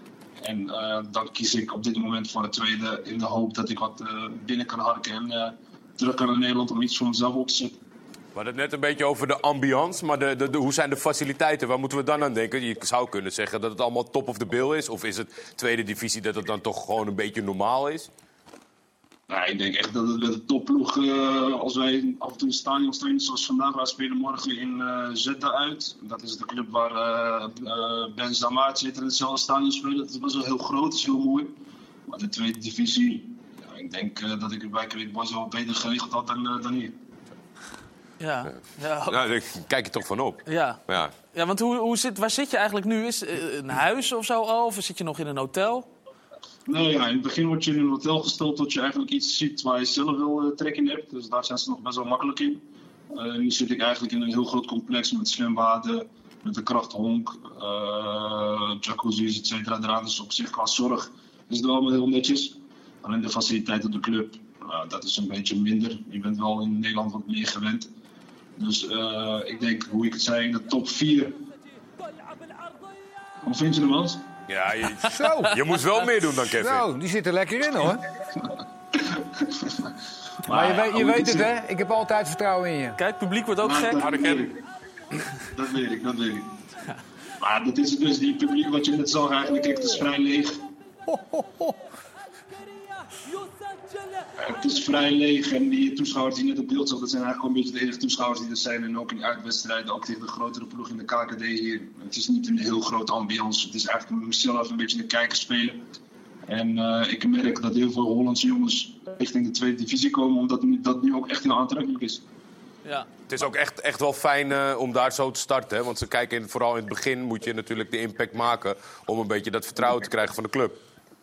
En eh, dan kies ik op dit moment voor het tweede in de hoop dat ik wat binnen kan harken en terug kan naar Nederland om iets voor mezelf op te zetten. We hadden het net een beetje over de ambiance, maar de, de, hoe zijn de faciliteiten? Waar moeten we dan aan denken? Je zou kunnen zeggen dat het allemaal top of the bill is. Of is het tweede divisie dat het dan toch gewoon een beetje normaal is? Nou, ik denk echt dat het de topploeg, eh, als wij af en toe het stadion staan, zoals vandaag, wij spelen morgen in eh Zeta uit. Dat is de club waar eh, Ben Zamaat zit in hetzelfde stadion spelen. Dat best wel heel groot, is heel mooi. Maar de tweede divisie, ja, ik denk dat ik bij Quick Boys wel beter geregeld had dan, dan hier. Ja, ja. Nou, daar kijk je toch van op. ja. Ja. ja want hoe, hoe zit, waar zit je eigenlijk nu? Is eh, een huis of zo al? Of zit je nog in een hotel? Nou ja, in het begin word je in een hotel gesteld tot je eigenlijk iets ziet waar je zelf wel eh, trek in hebt. Dus daar zijn ze nog best wel makkelijk in. Eh, nu zit ik eigenlijk in een heel groot complex met zwembaden, met een krachthonk, eh jacuzzi's, et cetera. eraan. Dus op zich qua zorg is het wel allemaal heel netjes. Alleen de faciliteit op de club, dat is een beetje minder. Je bent wel in Nederland wat meer gewend. Dus eh, ik denk, hoe ik het zei, in de top 4. Hoe vind je hem, Hans? Ja, je, Zo. je moest wel meer doen dan Kevin. Zo, die zit er lekker in hoor. Maar Maar je, ja, weet, je weet het het hè, ik heb altijd vertrouwen in je. Kijk, het publiek wordt ook Maar gek. Dat weet ik. Dat weet ik, dat weet ik. Maar dat is dus die publiek wat je net zag eigenlijk, kijk, het is vrij leeg. Het is vrij leeg en die toeschouwers die net op beeld zag, dat zijn eigenlijk gewoon een beetje de enige toeschouwers die er zijn. En ook in uitwedstrijden, ook tegen de grotere ploeg in de KKD hier. Het is niet een heel grote ambiance. Het is eigenlijk mezelf een beetje een kijker spelen. En eh, ik merk dat heel veel Hollandse jongens richting de tweede divisie komen, omdat dat nu ook echt heel aantrekkelijk is. Ja. Het is ook echt, echt wel fijn eh, om daar zo te starten. Want ze kijken in, vooral in het begin moet je natuurlijk de impact maken... om een beetje dat vertrouwen te krijgen van de club.